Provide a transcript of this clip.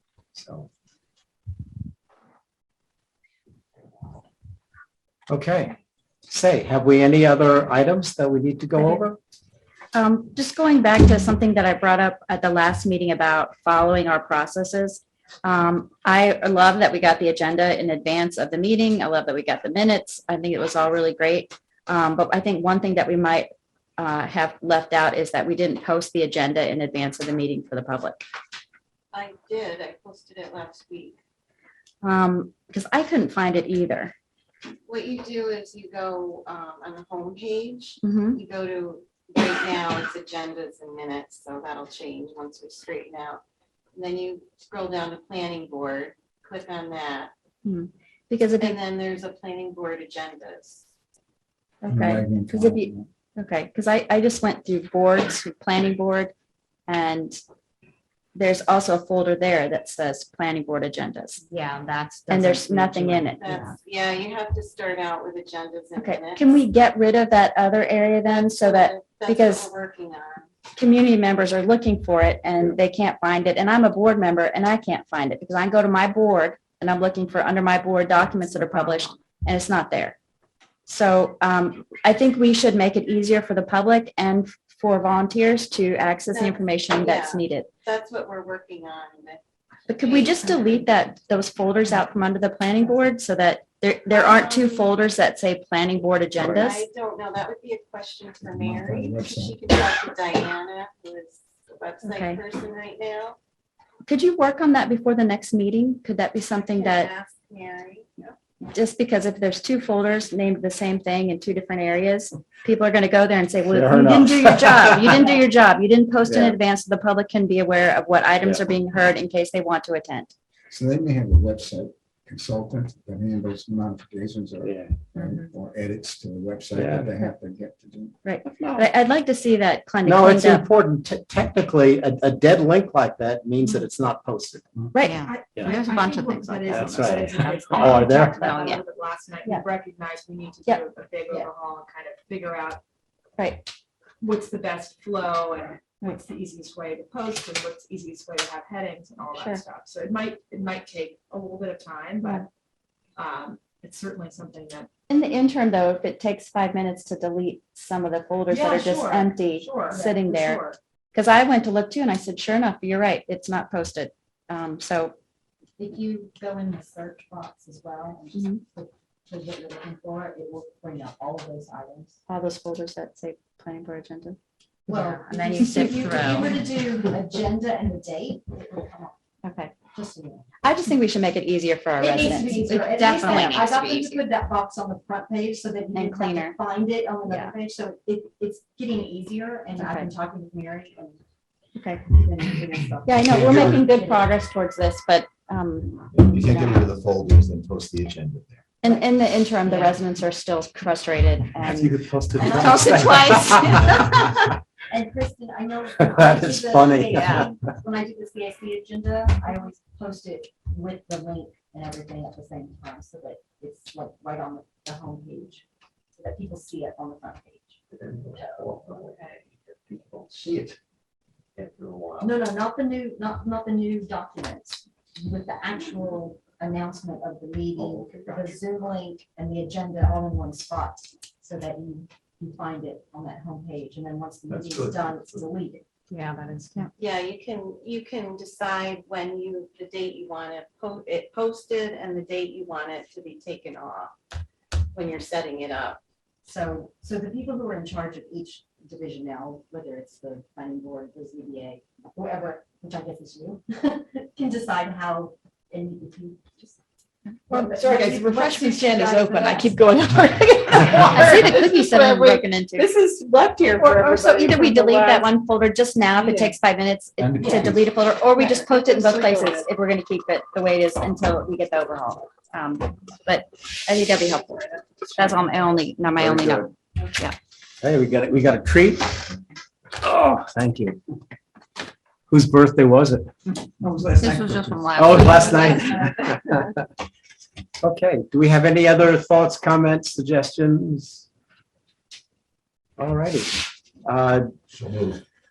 So. Okay, say, have we any other items that we need to go over? Um, just going back to something that I brought up at the last meeting about following our processes. Um, I love that we got the agenda in advance of the meeting. I love that we got the minutes. I think it was all really great. Um, but I think one thing that we might uh, have left out is that we didn't post the agenda in advance of the meeting for the public. I did, I posted it last week. Um, because I couldn't find it either. What you do is you go um, on the homepage, Mhm. you go to, right now, it's agendas and minutes, so that'll change once we straighten out. And Then you scroll down to planning board, click on that, Because if, and you- then there's a planning board agendas. okay, because if you, okay, because I, I just went through boards, planning board, and there's also a folder there that says planning board agendas. Yeah, that's. And there's doesn't nothing read in you. it. Yeah. That's, yeah, you have to start out with agendas and Okay, minutes. can we get rid of that other area then so that That's what because- we're Working on. community members are looking for it and they can't find it? And I'm a board member and I can't find it because I go to my board and I'm looking for under my board documents that are published and it's not there. So um, I think we should make it easier for the public and for volunteers to access the information that's Yeah. needed. That's what we're working on. But could we just delete that, those folders out from under the planning board so that there, there aren't two folders that say planning board agendas? I don't know, that would be a question for Not on the Mary, website. she can talk to Diana, who is the Okay. website person right now. Could you work on that before the next meeting? Could that be something Can that, ask Mary, just because if there's two folders named the same thing in two different areas, people are going to go there and say, well, Fair you didn't do your enough. job. You didn't do your job. You didn't post in Yeah. advance. so The public can be aware of what items are being heard in case they want to attend. So they may have a website consultant that handles modifications or, Yeah. or edits to the website that they have to get to do. But I- I'd like to see that kind of No, it's cleaned up. important. Te- Technically, a, a dead link like that means that it's not posted. Right. Yeah. Yeah. There's a bunch of things like that. That's right. Oh, Oh, are there? Yeah. Last night, Yeah. we recognized we need to do Yeah. a big Yeah. overhaul and kind of figure out Right. what's the best flow and what's the easiest way to post and what's the easiest way to have headings and all Sure. that stuff. So it might, it might take a little bit of time, but um, it's certainly something that, In the interim, though, if it takes five minutes to delete some of the folders that Yeah, are just sure, empty, sure. sitting for there. sure. Because I went to look too and I said, sure enough, you're right. It's not posted. Um, So If you go in the search box as well and just Mhm. put put what you're looking for, it will bring up all of those items. all those folders that say planning board agenda. Well, and then if you sift if you- through. If you were to do agenda and the date, it will come up, Okay. just. so you know. I just think we should make it easier for our It needs to be residents. easier. It At least definitely I- needs to I got be them to easier. put that box on the front page so that you And didn't have cleaner. to find it on Yeah. another page. So it, it's getting easier and I've Okay. been talking with Mary and. Okay. and doing stuff. Yeah, I know, we're making good progress towards this, but um, You can't get rid of the folders and post the agenda there. in, in the interim, the residents are still frustrated and could post it. Post it twice. And Kristen, I know. That is funny. Yeah. When I do the CIC agenda, I always post it with the link and everything at the same time, so that it's like right on the homepage, so that people see it on the front page. See it. After a while. No, no, not the new, not, not the new documents, with the actual announcement of the Oh, meeting, the Zoom link and the agenda all in one spot, so that you, you find it on that homepage, and then once the That's meeting's good. done, it's deleted. Yeah, that is. yeah, you can, you can decide when you, the date you want it po- it posted and the date you want it to be taken off when you're setting it up. So, so the people who are in charge of each division now, whether it's the planning board, the ZBA, whoever, which I guess is you, can decide how, and if you just. Well, sorry, guys, refreshment stand is Guys, open. I relax. keep going. I see the over. cookie center broken into. This is left here for Or, or so everybody either we from the delete that last- one folder just now, if it takes five minutes And- to delete a folder, or we just post it in both Just places circle it. if we're gonna keep it the way it is until we get the overhaul. Um, But I think that'd be helpful. That's all my only, not my Very only good. note. Hey, we got it. We got a treat. Oh, thank you. Whose birthday was it? This was just from last. Oh, week. last night. Okay, do we have any other thoughts, comments, suggestions? All righty. Uh, So move.